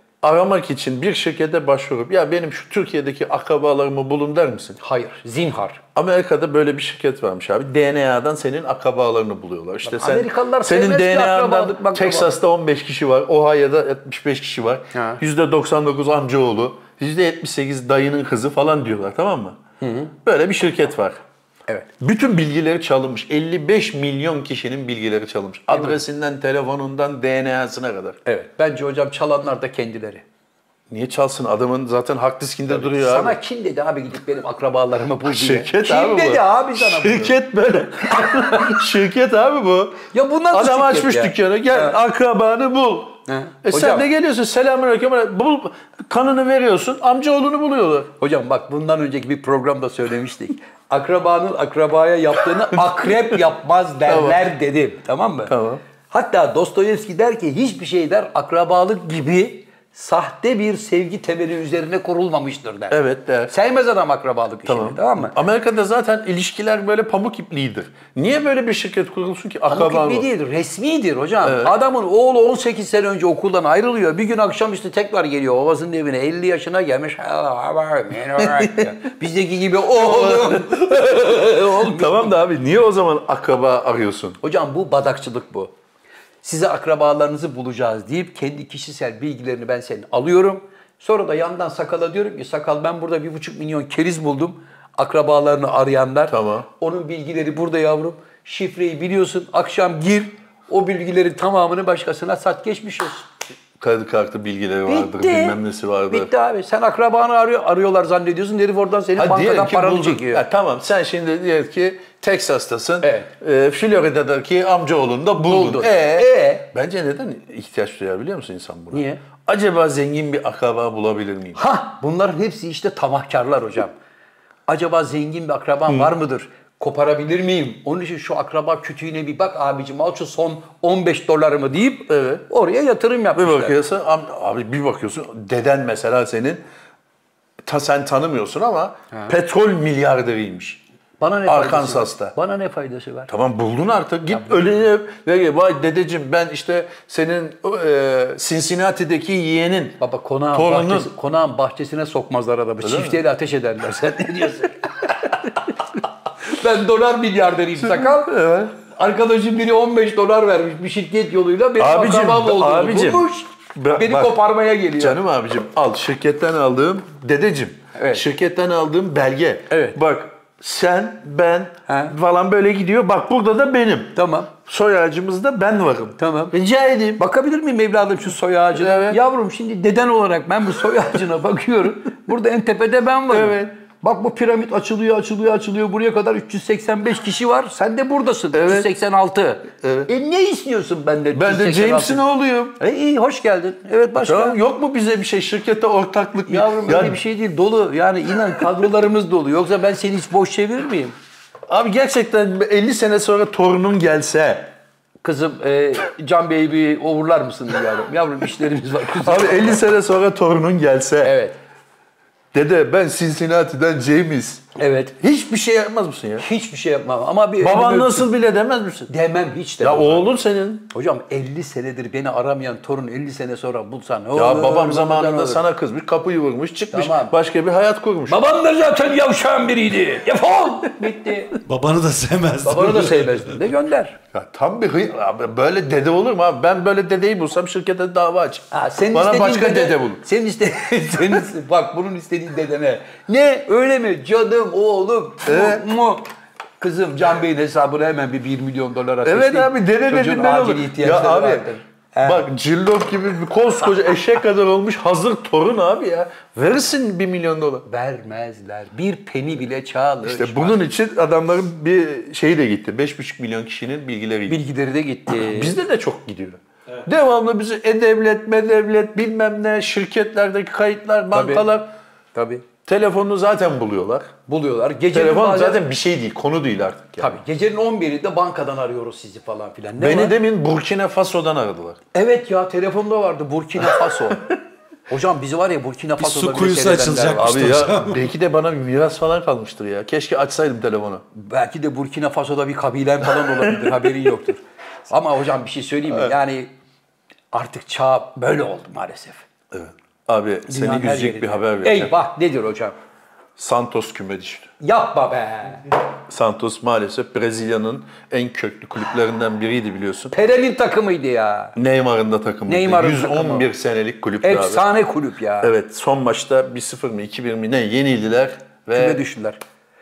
aramak için bir şirkete başvurup ya benim şu Türkiye'deki akrabalarımı bulun der misin? Hayır. Zinhar. Amerika'da böyle bir şirket varmış abi. DNA'dan senin akrabalarını buluyorlar. İşte sen, Amerikalılar senin sevmez ki DNA'dan akrabalık, makrabalık. Texas'ta 15 kişi var, Ohio'da 75 kişi var. Ha. %99 amcaoğlu, %78 dayının kızı falan diyorlar tamam mı? Böyle bir şirket var. Evet. Bütün bilgileri çalınmış. 55 milyon kişinin bilgileri çalınmış. Adresinden, telefonundan, DNA'sına kadar. Evet. Bence hocam çalanlar da kendileri. Niye çalsın? Adamın zaten hard diskinde duruyor sana abi. kim dedi abi gidip benim akrabalarımı bul diye? Şirket kim abi bu. dedi abi sana bunu? Şirket böyle. şirket abi bu. Ya bu nasıl Adam şirket açmış ya? dükkanı. Gel Evet. akrabanı bul. E sen Hocam- de geliyorsun selamünaleyküm. Bul kanını veriyorsun. Amcaoğlunu buluyorlar. Hocam bak bundan önceki bir programda söylemiştik. Akrabanın akrabaya yaptığını akrep yapmaz derler dedim. Tamam mı? Tamam. Hatta Dostoyevski der ki hiçbir şey der akrabalık gibi sahte bir sevgi temeli üzerine kurulmamıştır der. Evet der. Sevmez adam akrabalık işini tamam, mı? Amerika'da zaten ilişkiler böyle pamuk ipliğidir. Niye böyle bir şirket kurulsun ki akraban Pamuk ipliği ol? değil, resmidir hocam. Adamın oğlu 18 sene önce okuldan ayrılıyor. Bir gün akşam işte tekrar geliyor babasının evine. 50 yaşına gelmiş. Bizdeki gibi oğlum. Tamam da abi niye o zaman akraba arıyorsun? Hocam bu badakçılık bu. Size akrabalarınızı bulacağız deyip kendi kişisel bilgilerini ben senin alıyorum. Sonra da yandan sakala diyorum ki sakal ben burada bir buçuk milyon keriz buldum. Akrabalarını arayanlar. Tamam. Onun bilgileri burada yavrum. Şifreyi biliyorsun. Akşam gir. O bilgilerin tamamını başkasına sat geçmiş olsun. Kredi kartı bilgileri vardır, bilmem nesi vardır. Bitti abi. Sen akrabanı arıyor, arıyorlar zannediyorsun. Herif oradan senin Ha, diyelim bankadan ki paranı buldun. çekiyor. Ha, tamam sen şimdi diyelim ki Texas'tasın. Evet. E, Florida'daki amcaoğlunu da buldun. Buldun. E, E? Bence neden ihtiyaç duyar biliyor musun insan buna? Niye? Acaba zengin bir akraba bulabilir miyim? Ha bunların hepsi işte tamahkarlar hocam. Acaba zengin bir akraban var mıdır? Koparabilir miyim? Onun için şu akraba kütüğüne bir bak abicim al şu son 15 dolarımı deyip oraya yatırım Bir yapmışlar. bakıyorsun am- abi bir bakıyorsun deden mesela senin ta sen tanımıyorsun ama petrol milyarderiymiş. Bana ne faydası Arkansas'ta. var? Bana ne faydası var? Tamam buldun artık. Git ölene öyle de ki, vay dedeciğim ben işte senin e, Cincinnati'deki yeğenin Baba konağın, Torunun. bahçesi- konağın bahçesine sokmazlar adamı. Çifteyle ateş ederler. Sen ne diyorsun? ben dolar milyarderiyim sakal. Arkadaşım biri 15 dolar vermiş bir şirket yoluyla benim Abicim, akrabam olduğunu abicim. bulmuş. Ba- Beni bak. koparmaya geliyor. Canım abicim al şirketten aldığım dedecim. Evet. Şirketten aldığım belge. Evet. Bak sen, ben Ha. falan böyle gidiyor. Bak burada da benim. Tamam. Soy ağacımızda ben varım. E, Tamam. Rica edeyim. Bakabilir miyim evladım şu soy ağacına? Yavrum şimdi deden olarak ben bu soy ağacına bakıyorum. Burada en tepede ben varım. Evet. Bak bu piramit açılıyor, açılıyor, açılıyor. Buraya kadar 385 kişi var. Sen de buradasın. 386. Evet. E ne istiyorsun benden? Ben de James'in oğluyum. E iyi, hoş geldin. Evet başka. Tamam, yok mu bize bir şey? Şirkette ortaklık bir... Yavrum Yani- öyle bir şey değil. Dolu. Yani inan kadrolarımız dolu. Yoksa ben seni hiç boş çevirir miyim? Abi gerçekten 50 sene sonra torunun gelse... Kızım e, Can Bey'i bir uğurlar mısın yavrum? Yavrum işlerimiz var. Kızım. Abi 50 sene sonra torunun gelse... Evet. Dede ben Cincinnati'den James. Evet. Hiçbir şey yapmaz mısın ya? Hiçbir şey yapmam ama bir... Baban elimi nasıl bile demez misin? Demem hiç demem. Ya oğlun senin. Hocam 50 senedir beni aramayan torun 50 sene sonra bulsan ne Ya olur, babam ne zamanında olur. sana kızmış, kapıyı vurmuş, çıkmış, Tamam. başka bir hayat kurmuş. Babam da zaten yavşan biriydi. Defol! Bitti. Babanı da sevmezdim. Babanı da sevmezdin de gönder. Ya tam bir hıy- abi böyle dede olur mu abi? Ben böyle dedeyi bulsam şirkete dava aç. Ha, senin Bana istediğin başka dede, bul. Senin iste senin iste- bak bunun istediği dedene. Ne öyle mi? Cadım, oğlum, Ee? mu, mu. Kızım Can Bey'in hesabına hemen bir 1 milyon dolar ateşleyin. Evet abi dede Çocuğun dediğinden acil olur. Ya ihtiyaçları abi vardır. bak cillop gibi bir koskoca eşek kadar olmuş hazır torun abi ya. Verirsin bir milyon dolar. Vermezler. Bir peni bile çağlar. İşte bunun için adamların bir şeyi de gitti. 5,5 milyon kişinin bilgileri gitti. bilgileri de gitti. Bizde de çok gidiyor. Devamlı bizi e-devlet, me-devlet, bilmem ne, şirketlerdeki kayıtlar, bankalar. Tabii. Telefonunu zaten buluyorlar. Buluyorlar. Gecenin Telefon bazen- zaten bir şey değil, konu değil artık. Yani. Tabii gecenin 11'inde bankadan arıyoruz sizi falan filan. Ne Beni var? demin Burkina Faso'dan aradılar. Evet ya telefonda vardı Burkina Faso. Hocam bizi var ya Burkina Faso'da su bile kuyusu seyredenler açılacak. var. Abi Açmıştı ya hocam. belki de bana bir miras falan kalmıştır ya. Keşke açsaydım telefonu. Belki de Burkina Faso'da bir kabilen falan olabilir haberin yoktur. Ama hocam bir şey söyleyeyim mi? Yani artık çağ böyle oldu maalesef. Evet. Abi Dünyanın seni her üzecek yerinde. bir haber vereceğim. Eyvah nedir hocam? Santos küme düştü. Yapma be. Santos maalesef Brezilya'nın en köklü kulüplerinden biriydi biliyorsun. Pere'nin takımıydı ya. Neymar'ın da takımıydı. Neymar'ın 111 takımı. senelik kulüptü abi. Efsane kulüp ya. Evet son maçta 1-0 mı 2-1 mi ne yenildiler ve Küme düştüler.